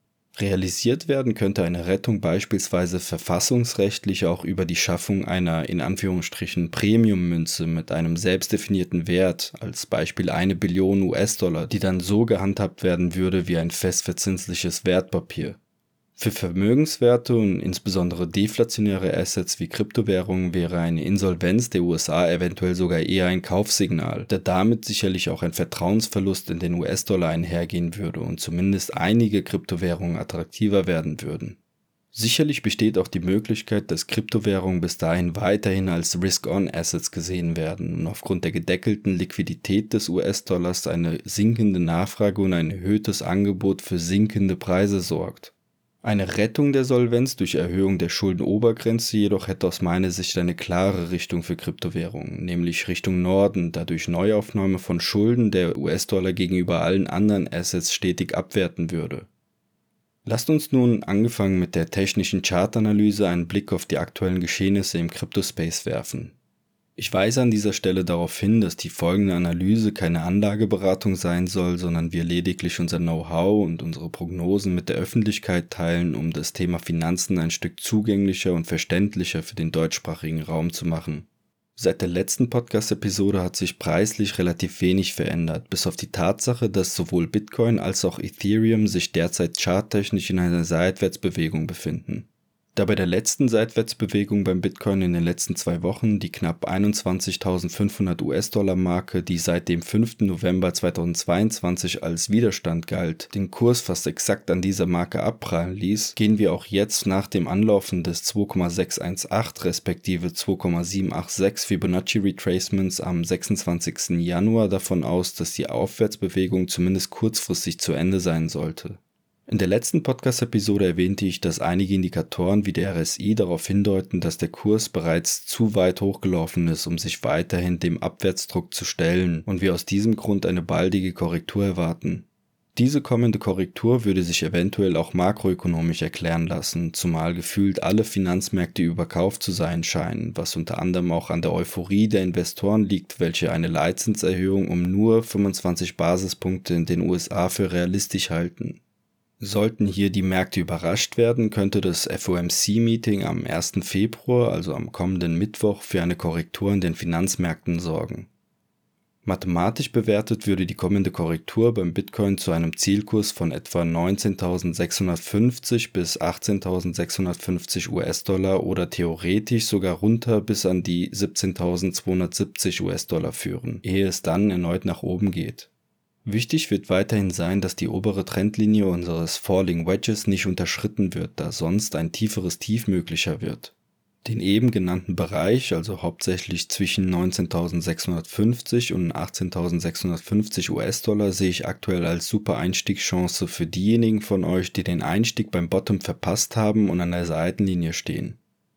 Realisiert werden könnte eine Rettung beispielsweise verfassungsrechtlich auch über die Schaffung einer in Anführungsstrichen Premiummünze mit einem selbstdefinierten Wert, als Beispiel eine Billion US-Dollar, die dann so gehandhabt werden würde wie ein festverzinsliches Wertpapier. Für Vermögenswerte und insbesondere deflationäre Assets wie Kryptowährungen wäre eine Insolvenz der USA eventuell sogar eher ein Kaufsignal, da damit sicherlich auch ein Vertrauensverlust in den US-Dollar einhergehen würde und zumindest einige Kryptowährungen attraktiver werden würden. Sicherlich besteht auch die Möglichkeit, dass Kryptowährungen bis dahin weiterhin als Risk-on-Assets gesehen werden und aufgrund der gedeckelten Liquidität des US-Dollars eine sinkende Nachfrage und ein erhöhtes Angebot für sinkende Preise sorgt. Eine Rettung der Solvenz durch Erhöhung der Schuldenobergrenze jedoch hätte aus meiner Sicht eine klare Richtung für Kryptowährungen, nämlich Richtung Norden, da durch Neuaufnahme von Schulden der US-Dollar gegenüber allen anderen Assets stetig abwerten würde. Lasst uns nun, angefangen mit der technischen Chartanalyse, einen Blick auf die aktuellen Geschehnisse im Kryptospace werfen. Ich weise an dieser Stelle darauf hin, dass die folgende Analyse keine Anlageberatung sein soll, sondern wir lediglich unser Know-how und unsere Prognosen mit der Öffentlichkeit teilen, um das Thema Finanzen ein Stück zugänglicher und verständlicher für den deutschsprachigen Raum zu machen. Seit der letzten Podcast-Episode hat sich preislich relativ wenig verändert, bis auf die Tatsache, dass sowohl Bitcoin als auch Ethereum sich derzeit charttechnisch in einer Seitwärtsbewegung befinden. Da bei der letzten Seitwärtsbewegung beim Bitcoin in den letzten zwei Wochen die knapp 21.500 US-Dollar-Marke, die seit dem 5. November 2022 als Widerstand galt, den Kurs fast exakt an dieser Marke abprallen ließ, gehen wir auch jetzt nach dem Anlaufen des 2,618 respektive 2,786 Fibonacci Retracements am 26. Januar davon aus, dass die Aufwärtsbewegung zumindest kurzfristig zu Ende sein sollte. In der letzten Podcast-Episode erwähnte ich, dass einige Indikatoren wie der RSI darauf hindeuten, dass der Kurs bereits zu weit hochgelaufen ist, um sich weiterhin dem Abwärtsdruck zu stellen und wir aus diesem Grund eine baldige Korrektur erwarten. Diese kommende Korrektur würde sich eventuell auch makroökonomisch erklären lassen, zumal gefühlt alle Finanzmärkte überkauft zu sein scheinen, was unter anderem auch an der Euphorie der Investoren liegt, welche eine Leitzinserhöhung um nur 25 Basispunkte in den USA für realistisch halten. Sollten hier die Märkte überrascht werden, könnte das FOMC-Meeting am 1. Februar, also am kommenden Mittwoch, für eine Korrektur in den Finanzmärkten sorgen. Mathematisch bewertet würde die kommende Korrektur beim Bitcoin zu einem Zielkurs von etwa 19.650 bis 18.650 US-Dollar oder theoretisch sogar runter bis an die 17.270 US-Dollar führen, ehe es dann erneut nach oben geht. Wichtig wird weiterhin sein, dass die obere Trendlinie unseres Falling Wedges nicht unterschritten wird, da sonst ein tieferes Tief möglicher wird. Den eben genannten Bereich, also hauptsächlich zwischen 19.650 und 18.650 US-Dollar, sehe ich aktuell als super Einstiegschance für diejenigen von euch, die den Einstieg beim Bottom verpasst haben und an der Seitenlinie stehen.